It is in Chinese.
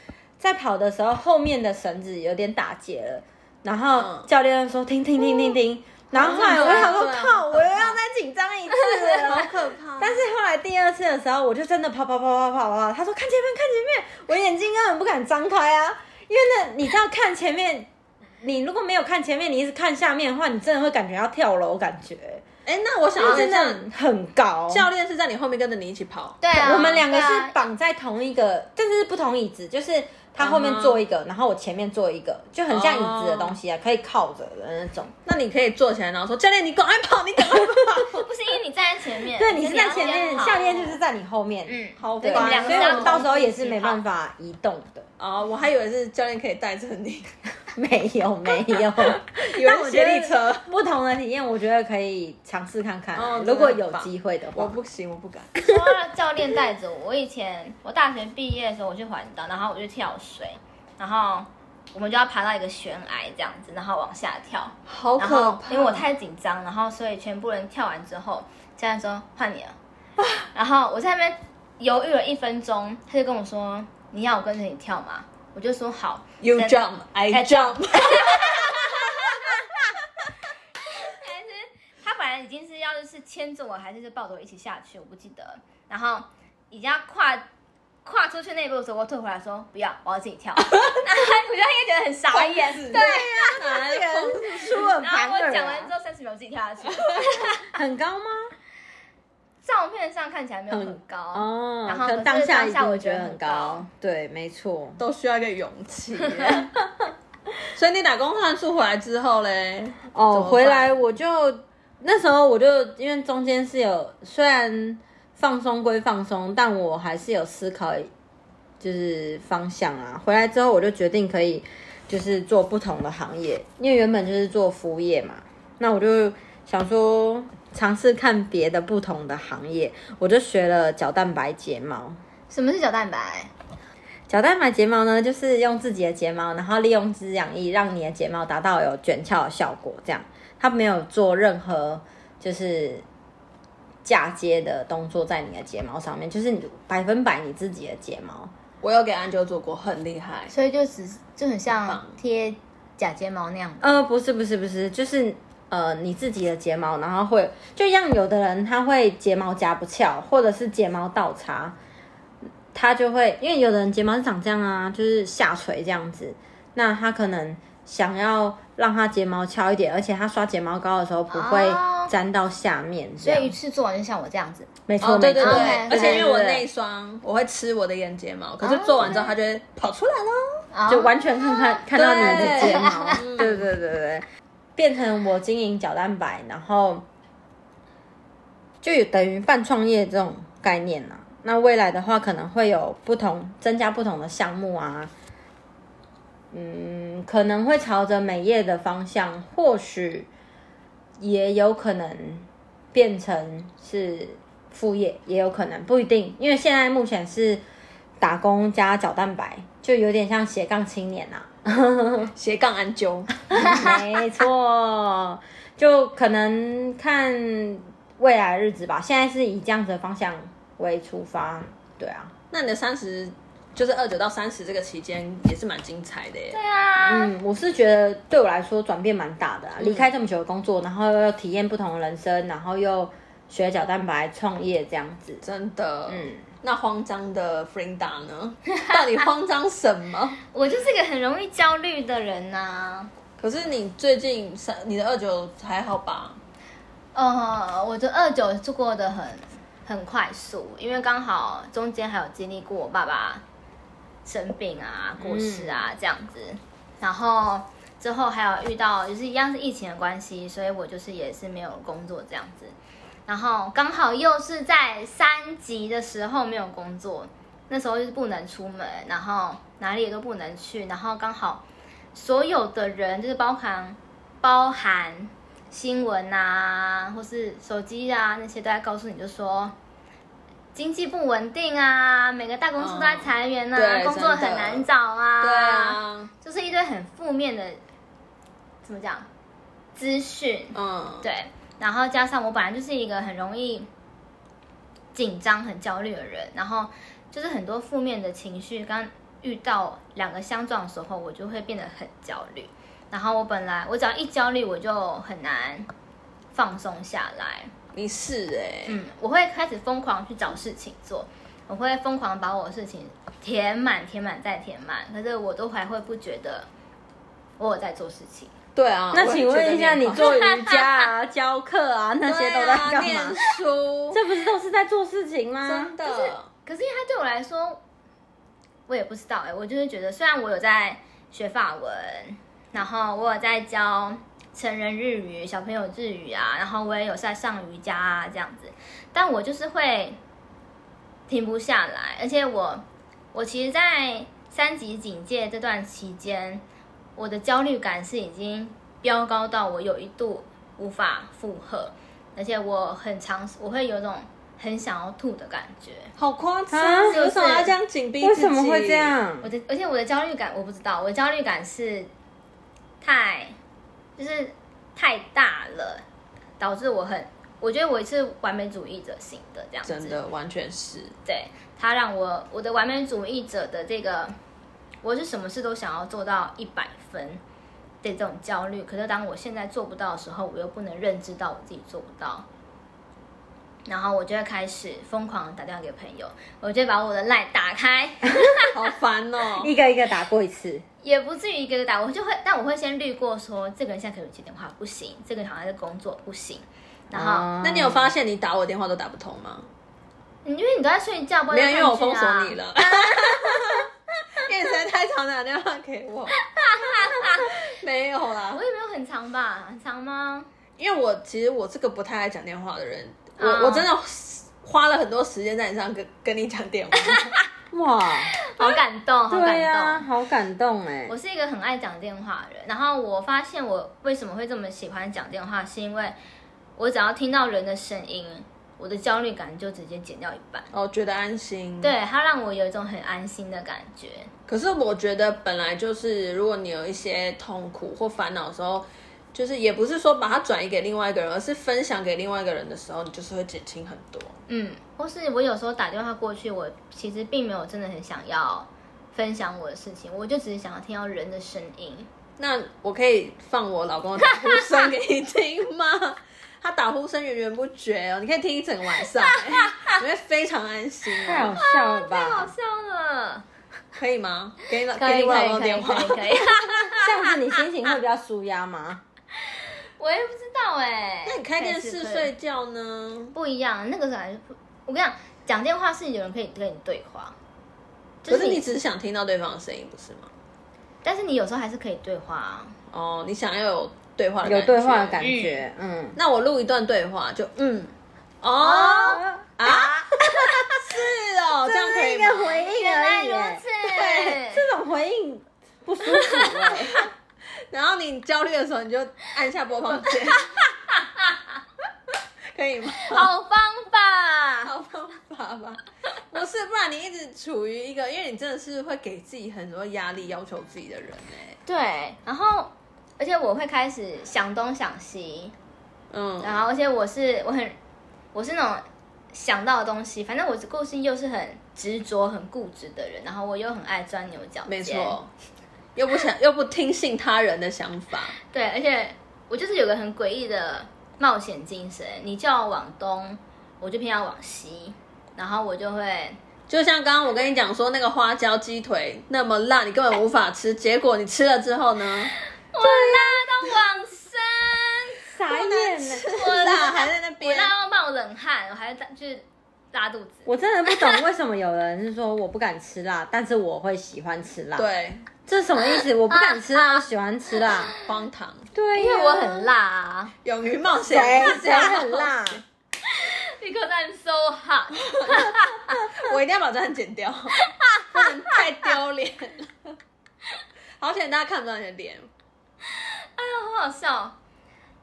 在跑的时候后面的绳子有点打结了，然后嗯教练就说停停停停停，然后后来我想说对啊靠，好可怕我又要再紧张一次了。可怕但但是是后来第二次的时候，我就真的跑跑跑跑跑跑，他说看前面看前面，我眼睛根本不敢张开啊，因为那你知道看前面，你如果没有看前面，你一直看下面的话，你真的会感觉要跳楼，感觉哎、那嗯我想要真真的的很高。教练是在你后面跟着你一起跑，对啊，我们两个对是啊绑在同一个，但是是不同椅子，就是他后面坐一个，然后我前面坐一个，就很像椅子的东西啊，可以靠着的那种。那你可以坐起来，然后说教练你赶快跑，你赶快跑。不是因为你站在前面，对，你是在前面，你教练就是在你后面，嗯好对吧你们两个所以是我要们到时候也是同时没办法移动的。哦，我还以为是教练可以带着 你，没有没有， 以为是接力车。不同的体验，我觉得可以尝试看看啊、哦真的如果有很棒机会的我话，不行，我不敢。说到教练带着我，我以前我大学毕业的时候，我去环岛，然后我就跳水，然后我们就要爬到一个悬崖这样子，然后往下跳，好然后因为我太紧张，然后所以全部人跳完之后，教练说换你了，然后我在那边犹豫了一分钟，他就跟我说你要我跟着你跳吗？我就说好 You 真的 jump, I jump。但是他本来已经是要就是牵着我，还是就抱着我一起下去，我不记得。然后已经要跨跨出去那一步的时候，我退回来说不要，我要自己跳。然 后我就应该觉得很傻眼，对。哪来 的疯子输很然后盘我尔讲完之啊，后，三十秒自己跳下去。 很高吗？照片上看起来没有很高，哦，然后可可能当是下一当下定我会觉觉得得很很高高，对，没错。都需要一个勇气耶。所以你打工换宿回来之后嘞，哦，怎么办回来我就那时候我就因为中间是有虽然放松归放松，但我还是有思考就是方向啊。回来之后我就决定可以就是做不同的行业，因为原本就是做服务业嘛，那我就想说尝试看别的不同的行业，我就学了角蛋白睫毛。什么是角蛋白？角蛋白睫毛呢，就是用自己的睫毛，然后利用滋养液让你的睫毛达到有卷翘的效果，这样它没有做任何就是嫁接的动作在你的睫毛上面，就是你百分百你自己的睫毛。我有给安啾做过，很厉害。所以就只是就很很像棒贴假睫毛那样。呃，不是不是不是，就是呃你自己的睫毛，然后会就像有的人他会睫毛夹不翘，或者是睫毛倒插，他就会因为有的人睫毛是长这样啊，就是下垂这样子，那他可能想要让他睫毛翘一点，而且他刷睫毛膏的时候不会哦粘到下面，所所以一次做完就像我这样子，没错哦，对没错对对， OK，OK，而且因为我对对那一双我会吃我的眼睫毛，可是做完之后它就会跑出来喽。啊就完全看看看到你的睫毛，对对对对对对，变成我经营角蛋白，然后就有等于半创业这种概念啦、那未来的话，可能会有不同增加不同的项目啊，嗯，可能会朝着美业的方向，或许也有可能变成是副业，也有可能不一定，因为现在目前是打工加角蛋白，就有点像斜杠青年啊。斜杠安啾，没错，就可能看未来日子吧。现在是以这样子的方向为出发，对啊，那你的三十就是二九到三十这个期间也是蛮精彩的耶。对啊，嗯，我是觉得对我来说转变蛮大的、啊，嗯离开这么久的工作，然后又体验不同的人生，然后又学角蛋白创业这样子，真的，嗯嗯，那慌张的 Frida 呢？到底慌张什么？我就是个很容易焦虑的人啊呐、可是你最近三，你的二九还好吧？呃，我的二九就过得很很快速，因为刚好中间还有经历过我爸爸生病啊、过世啊、这样子，然后之后还有遇到就是一样是疫情的关系，所以我就是也是没有工作这样子，然后刚好又是在三级的时候没有工作，那时候就是不能出门，然后哪里也都不能去，然后刚好所有的人就是包含包含新闻啊，或是手机啊那些都在告诉你，就说经济不稳定啊，每个大公司都在裁员啊，嗯对工作很难找啊，对，啊，就是一堆很负面的，怎么讲资讯，嗯，对，然后加上我本来就是一个很容易紧张、很焦虑的人，然后就是很多负面的情绪，刚遇到两个相撞的时候，我就会变得很焦虑。然后我本来我只要一焦虑，我就很难放松下来。你是哎、嗯，我会开始疯狂去找事情做，我会疯狂把我的事情填满、填满再填满，可是我都还会不觉得我有在做事情。对啊。那请问一下，你做做瑜伽啊、教课啊那些都在干念 嘛？ 书，这不是都是在做事情吗？真的，可是因为它对我来说，我也不知道哎、我就是觉得虽然我有在学法文，然后我有在教成人日语、小朋友日语啊，然后我也有在上瑜伽啊这样子，但我就是会停不下来，而且我我其实，在三级警戒这段期间，我的焦虑感是已经飙高到我有一度无法负荷，而且我很常我会有种很想要吐的感觉。好夸张、啊为什么要这样紧逼自己？哦为什么会这？样？我的，而且我的焦虑感我不知道，我的焦虑感是太就是太大了，导致我很，我觉得我是完美主义者型的这样子，真的完全是，对，它让我我的完美主义者的这个，我是什么事都想要做到一百分的这种焦虑，可是当我现在做不到的时候，我又不能认知到我自己做不到。然后我就会开始疯狂地打电话给朋友，我就会把我的 line 打开，好烦哦、一个一个打过一次，也不至于一个个打，我就会，但我会先滤过说这个人现在可以接电话不行，这个人好像在工作不行，然后、啊 那你有发现你打我电话都打不通吗？因为你都在睡觉，不会没有，在因看为我剧封啊锁你。了。因为你实在太常打电话给我。 没有啦我，也没有很长吧，很长吗？因为我其实我是个不太爱讲电话的人，我、啊我真的花了很多时间在你身上跟跟你讲电话。哇，啊好感动，好感对动。呀、好感动哎、我是一个很爱讲电话的人，然后我发现我为什么会这么喜欢讲电话，是因为我只要听到人的声音，我的焦虑感就直接减掉一半。哦，觉得安心。，对，它让我有一种很安心的感觉。可是我觉得本来就是，如果你有一些痛苦或烦恼的时候，就是也不是说把它转移给另外一个人，而是分享给另外一个人的时候，你就是会减轻很多。嗯，或是我有时候打电话过去，我其实并没有真的很想要分享我的事情，我就只是想要听到人的声音。那我可以放我老公的打呼声给你听吗？ 他打呼声源源不绝哦，你可以听一整个晚上、欸，你会非常安心、哦。太好笑了太好吧？笑了，可以吗？给你可啊给以你我可老以公可以电话可。以可 以，这样子你心情会比较舒压吗？ 我也不知道哎、那你开电可以视是可以睡觉呢？不一样，那个时候还是不，我跟你讲，讲电话是有人可以跟你对话，就可是你只是想听到对方的声音，不是吗？但是你有时候还是可以对话啊。哦，你想要有对话的感有觉对话的感觉，嗯，那我录一段对话，就嗯，哦啊， 是哦， 这样可以一吗？个回应而已耶， 对这种回应不舒服哎。然后你焦虑的时候，你就按下播放键， 可以吗？好方法，好方法吧，不是，不然你一直处于一个，因为你真的是会给自己很多压力，要求自己的人哎、对，然后而且我会开始想东想西，嗯，然后而且我是我很我是那种想到的东西，反正我个性又是很执着、很固执的人，然后我又很爱钻牛角尖，没错，又不想又不听信他人的想法，对，而且我就是有个很诡异的冒险精神，你叫我往东，我就偏要往西，然后我就会就像刚刚我跟你讲说那个花椒鸡腿那么辣，你根本无法吃，结果你吃了之后呢，我拉到往生，傻眼欸呢！我辣还在那我边，拉到冒冷汗，我还在就是拉肚子。我真的不懂为什么有人是说我不敢吃辣，但是我会喜欢吃辣。，对，这是什么意思？我不敢吃辣，我喜欢吃辣。荒唐，对呀，因为我很辣啊勇于冒险，谁谁很辣？ ，because I'm so hot。 我一定要把这段剪掉，不能太丢脸了。好险，大家看不到你的脸。哎呦，好好笑。